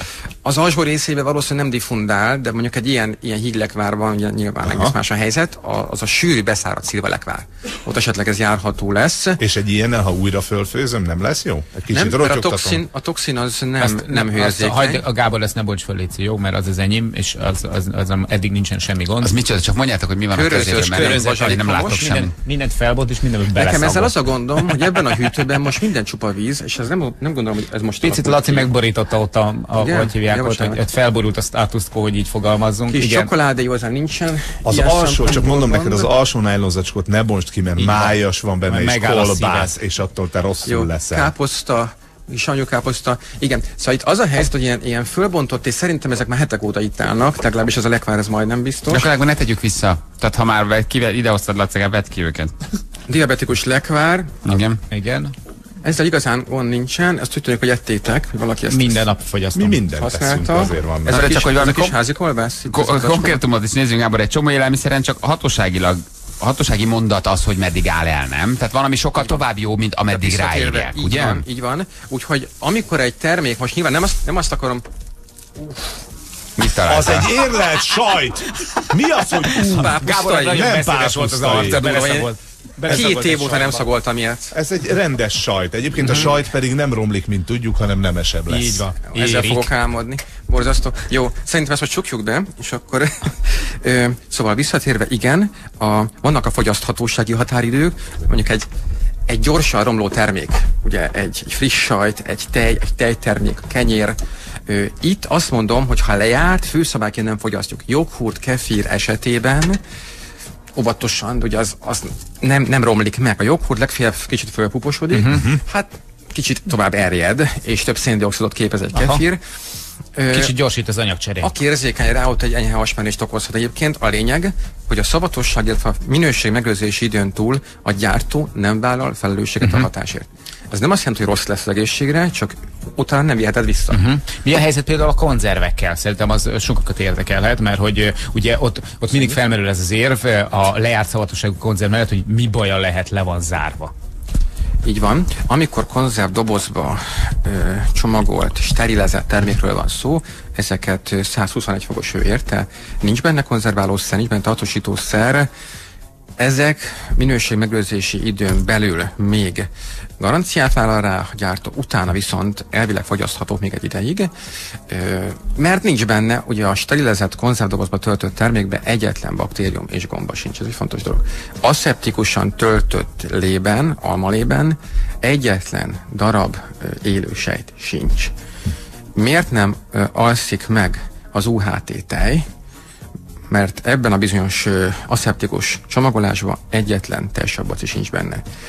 Az alsó részébe valószínűleg nem diffundál, de mondjuk egy ilyen, ilyen híglekvárban ugye nyilván egész más a helyzet, az a sűrű beszáradt szilvalekvár. Ott esetleg ez járható lesz. És egy ilyen, ha újra fölfőzöm, nem lesz jó? Egy kicsit nem, mert a toxin, a toxin az nem, Azt- nem hőzékeny. hagyd- A Gábor ezt ne bonts föl, Léci, jó? Mert az az enyém, és az, az, az, az eddig nincsen semmi gond. Az micsoda, csak mondjátok, hogy mi van a Körözös, közében, mert körözös, én- én nem látok semmit. Minden, mindent felbont, és mindenbe Nekem ezzel az beleszabott. a gondom, hogy ebben a hűtőben most minden csupa víz, és ez nem, nem gondolom, hogy ez most Picit Laci megborította ott a, a Igen? hogy hívják ott, hogy felborult a status quo, hogy így fogalmazzunk. Kis Igen. csokoládé igazán nincsen. Az alsó, csak mondom neked, az alsó nájlonzacskót ne bontsd ki, mert Így van. májas van benne, és kolbász, és attól te rosszul Jó, leszel. káposzta, káposzta. Igen, szóval itt az a helyzet, hogy ilyen, ilyen fölbontott, és szerintem ezek már hetek óta itt állnak, legalábbis az a lekvár, ez majdnem De biztos. akkor legalább ne tegyük vissza. Tehát ha már ve- kive- idehoztad Laci, vedd ki őket. Diabetikus lekvár, Igen. Igen. ezzel igazán gond nincsen, ezt úgy tűnik, hogy ettétek, hogy valaki ezt Minden nap fogyasztom. Mi mindent használta. azért van. Ez csak, hogy a valami kis házi kolbász? konkrétumot is nézzünk, Gábor, egy csomó élelmiszeren csak hatóságilag a hatósági mondat az, hogy meddig áll el, nem? Tehát valami sokkal tovább jó, mint ameddig ráírják, így ugye? Van, így van. Úgyhogy amikor egy termék, most nyilván nem azt, nem azt akarom, Mit Az találtál? egy érlelt sajt! Mi az, hogy ú, Pápusztai. nagyon Nem volt az pápusztai. Két év óta nem szagoltam ilyet. ez egy rendes sajt. Egyébként a sajt pedig nem romlik, mint tudjuk, hanem nemesebb lesz. Így van. Ezzel Érik. fogok álmodni. Borzasztó. Jó, szerintem ezt most csukjuk be, és akkor... ö, szóval visszatérve, igen, a, vannak a fogyaszthatósági határidők, mondjuk egy egy gyorsan romló termék, ugye egy, egy friss sajt, egy tej, egy tejtermék, kenyér. Ö, itt azt mondom, hogy ha lejárt, főszabályként nem fogyasztjuk. Joghurt, kefir esetében óvatosan, ugye az, az nem, nem romlik meg. A joghurt legfeljebb kicsit fölpuposodik, uh-huh. hát kicsit tovább erjed, és több széndiokszidot képez egy kefir. Kicsit gyorsít az anyagcserét. Aki érzékeny rá, ott egy enyhe hasmenést okozhat egyébként. A lényeg, hogy a szavatosság, illetve a minőség megőrzési időn túl a gyártó nem vállal felelősséget uh-huh. a hatásért. Ez nem azt jelenti, hogy rossz lesz az egészségre, csak utána nem viheted vissza. Uh-huh. Mi a helyzet például a konzervekkel? Szerintem az sokakat érdekelhet, mert hogy ugye ott, ott mindig felmerül ez az érv a lejárt szavatosságú konzerv mellett, hogy mi baja lehet, le van zárva. Így van. Amikor konzerv dobozba ö, csomagolt, sterilezett termékről van szó, ezeket ö, 121 fokos érte, nincs benne konzerválószer, nincs benne tartósítószer, ezek minőségmegőrzési időn belül még garanciát vállal rá a gyártó, utána viszont elvileg fogyaszthatók még egy ideig, mert nincs benne, ugye a sterilezett konzervdobozba töltött termékben egyetlen baktérium és gomba sincs, ez egy fontos dolog. Aszeptikusan töltött lében, almalében egyetlen darab élősejt sincs. Miért nem alszik meg az UHT tej, mert ebben a bizonyos aszeptikus csomagolásban egyetlen tejsabbaci sincs benne.